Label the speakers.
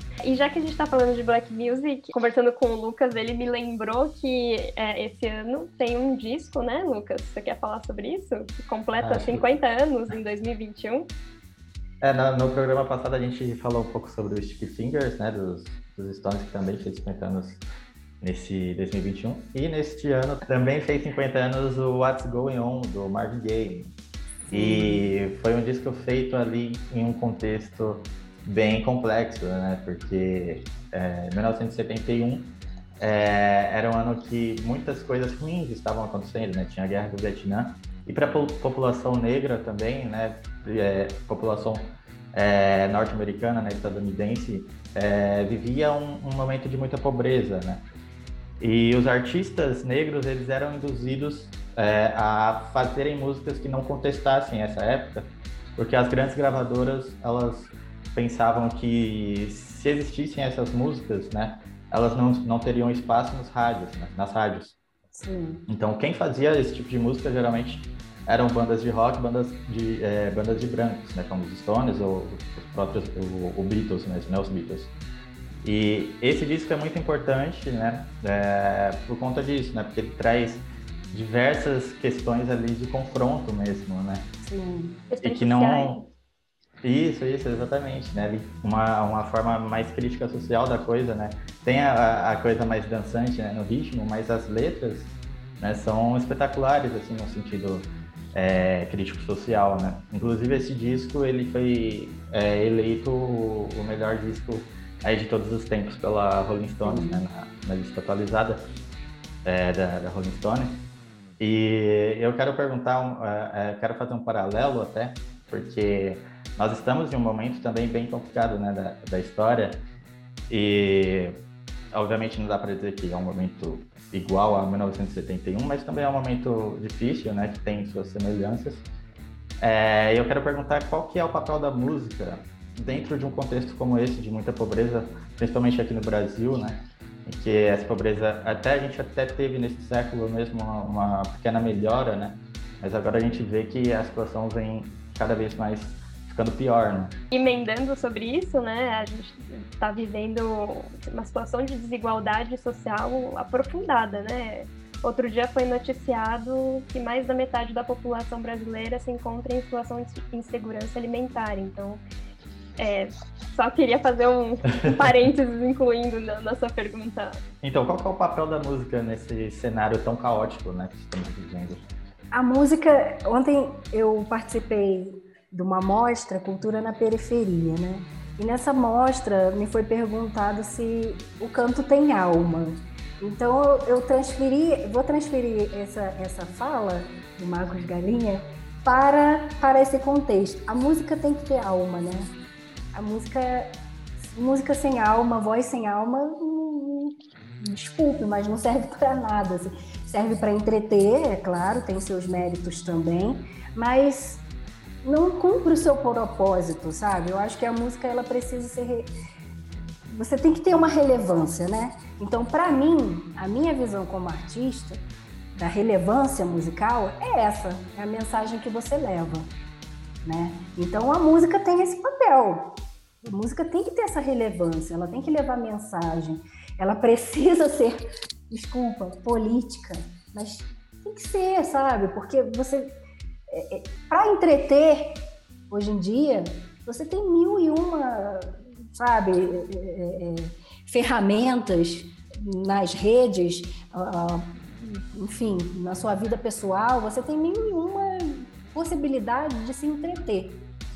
Speaker 1: E já que a gente está falando de Black Music, conversando com o Lucas, ele me lembrou que é, esse ano tem um disco, né, Lucas? Você quer falar sobre isso? Que completa Acho... 50 anos em 2021.
Speaker 2: É, no, no, programa passado a gente falou um pouco sobre os Sticky Fingers, né, dos, dos Stones, que também fez 50 anos nesse 2021. E neste ano também fez 50 anos o What's Going On, do Marvin Gaye. E foi um disco feito ali em um contexto bem complexo, né? Porque é, 1971 é, era um ano que muitas coisas ruins estavam acontecendo, né? Tinha a guerra do Vietnã e para a população negra também, né? É, população é, norte-americana, né? Estadunidense é, vivia um, um momento de muita pobreza, né? E os artistas negros eles eram induzidos é, a fazerem músicas que não contestassem essa época, porque as grandes gravadoras elas pensavam que se existissem essas músicas, né, elas não, não teriam espaço nos rádios, né, nas rádios. Sim. Então quem fazia esse tipo de música geralmente eram bandas de rock, bandas de é, bandas de brancos, né, como os Stones ou os próprios o, o Beatles mesmo, né, os Beatles. E esse disco é muito importante, né, é, por conta disso, né, porque ele traz diversas questões ali de confronto mesmo, né?
Speaker 1: Sim.
Speaker 2: E que não isso, isso, exatamente, né? Uma, uma forma mais crítica social da coisa, né? Tem a, a coisa mais dançante né, no ritmo, mas as letras né, são espetaculares, assim, no sentido é, crítico social, né? Inclusive esse disco, ele foi é, eleito o melhor disco aí de todos os tempos pela Rolling Stone, né? Na, na lista atualizada é, da, da Rolling Stone. E eu quero perguntar, um, uh, uh, quero fazer um paralelo até, porque nós estamos em um momento também bem complicado né, da, da história e obviamente não dá para dizer que é um momento igual a 1971, mas também é um momento difícil, né, que tem suas semelhanças. É, eu quero perguntar qual que é o papel da música dentro de um contexto como esse, de muita pobreza, principalmente aqui no Brasil, né? que essa pobreza até a gente até teve nesse século mesmo uma, uma, pequena melhora, né? Mas agora a gente vê que a situação vem cada vez mais ficando pior, né?
Speaker 1: Emendando sobre isso, né? A gente está vivendo uma situação de desigualdade social aprofundada, né? Outro dia foi noticiado que mais da metade da população brasileira se encontra em situação de insegurança alimentar. Então, É, só queria fazer um, um parênteses incluindo na, na, sua pergunta.
Speaker 2: Então, qual é o papel da música nesse cenário tão caótico né, que estamos vivendo?
Speaker 3: A música, ontem eu participei de uma mostra Cultura na Periferia, né? E nessa mostra me foi perguntado se o canto tem alma. Então eu transferi, vou transferir essa, essa fala do Marcos Galinha para, para esse contexto. A música tem que ter alma, né? A música, música sem alma, voz sem alma, desculpe, mas não serve para nada. Assim. Serve para entreter, é claro, tem seus méritos também, mas não cumpre o seu propósito, sabe? Eu acho que a música ela precisa ser você tem que ter uma relevância, né? Então, para mim, a minha visão como artista da relevância musical é essa, é a mensagem que você leva, né? Então, a música tem esse papel. A música tem que ter essa relevância, ela tem que levar mensagem, ela precisa ser, desculpa, política, mas tem que ser, sabe? Porque você, é, é, para entreter, hoje em dia, você tem mil e uma sabe, é, é, é, ferramentas nas redes, uh, enfim, na sua vida pessoal, você tem mil e uma possibilidade de se entreter.